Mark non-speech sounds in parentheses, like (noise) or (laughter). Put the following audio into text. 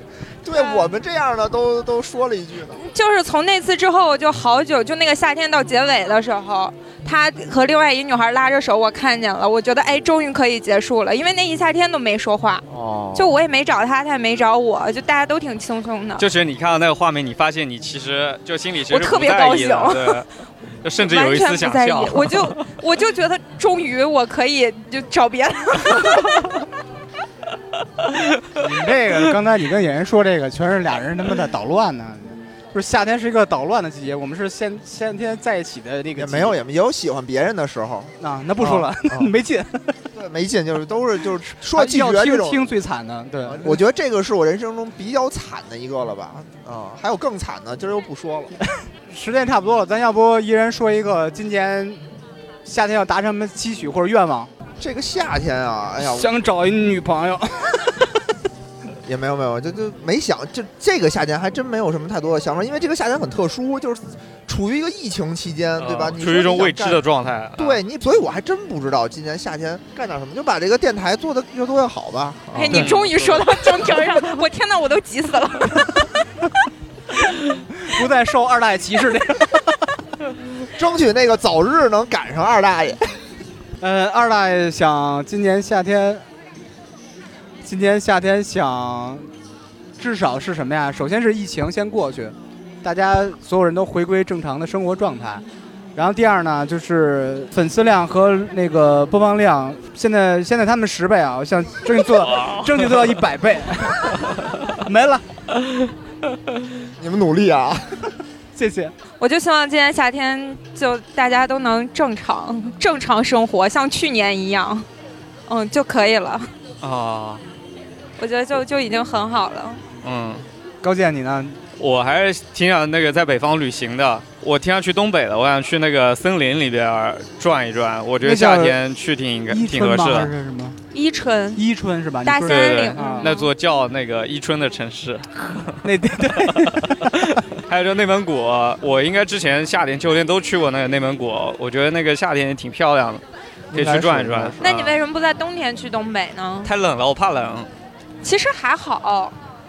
对我们这样的都都说了一句呢。就是从那次之后，我就好久，就那个夏天到结尾的时候，他和另外一女孩拉着手，我看见了，我觉得哎，终于可以结束了，因为那一夏天都没说话，哦就我也没找他，他也没找我，就大家都挺轻松的，就是你看到那个画面，你发现你其实就心里其实啊我是特不别在高意的兴对， (laughs) 就甚至有完一全丝不想在意笑。，我就 (laughs) 我就觉得终于我可以就找别的哦你这个刚才你跟演员说这个，全是俩人他妈的捣乱 (laughs) 呢。就是夏天是一个捣乱的季节，我们是先先天在一起的那个季也节没有，也没也有喜欢别人的时候，啊，那不说了，啊 (laughs) 没劲。啊对，没劲，就是都是就是 (laughs) 说拒要绝这听种。听最惨的，对， (laughs) 我觉得这个是我人生中比较惨的一个了吧，啊，还有更惨的，今儿又不说了。时间差不多了，咱要不一人说一个今年夏天要达成什么期许或者愿望？这个夏天啊，哎呀，想找一女朋 (laughs) 友，也没有没有，就就没想，这这个夏天还真没有什么太多的想法，因为这个夏天很特殊，就是处于一个疫情期间，嗯对吧？呃处你说于一种你想未知干的状态。对你，所以我还真不知道今年夏天干点什么，就把这个电台做的越多越好吧。啊哎，你对哦终于说到正题上，我天哪，我都急死了。不再受二代歧视这个。争取那个早日能赶上二大爷。呃，二代想今年夏天，今年夏天想，至少是什么呀？首先是疫情先过去，大家所有人都回归正常的生活状态。然后第二呢，就是粉丝量和那个播放量，现在现在他们十倍啊，我想争取做 (laughs) 到争取做到一百倍，没了，你们努力啊！ (laughs) 谢谢。我就希望今年夏天就大家都能正常 (laughs) 正常生活，像去年一样，嗯就可以了。啊，我觉得就就已经很好了。嗯，高健，你呢？我还是挺想那个在北方旅行的。我挺想去东北的，我想去那个森林里边儿转一转。我觉得那叫夏天去挺伊挺合春吗？适还的。是什么？伊春、嗯伊春是吧？你大说兴是安对岭对对，那座叫那个伊春的城市，那对 (laughs) 对，还有就内蒙古，我应该之前夏天、秋天都去过那个内蒙古，我觉得那个夏天也挺漂亮的，可以去转一转。那你啊为什么不在冬天去东北呢？太冷了，我怕冷，其实还好，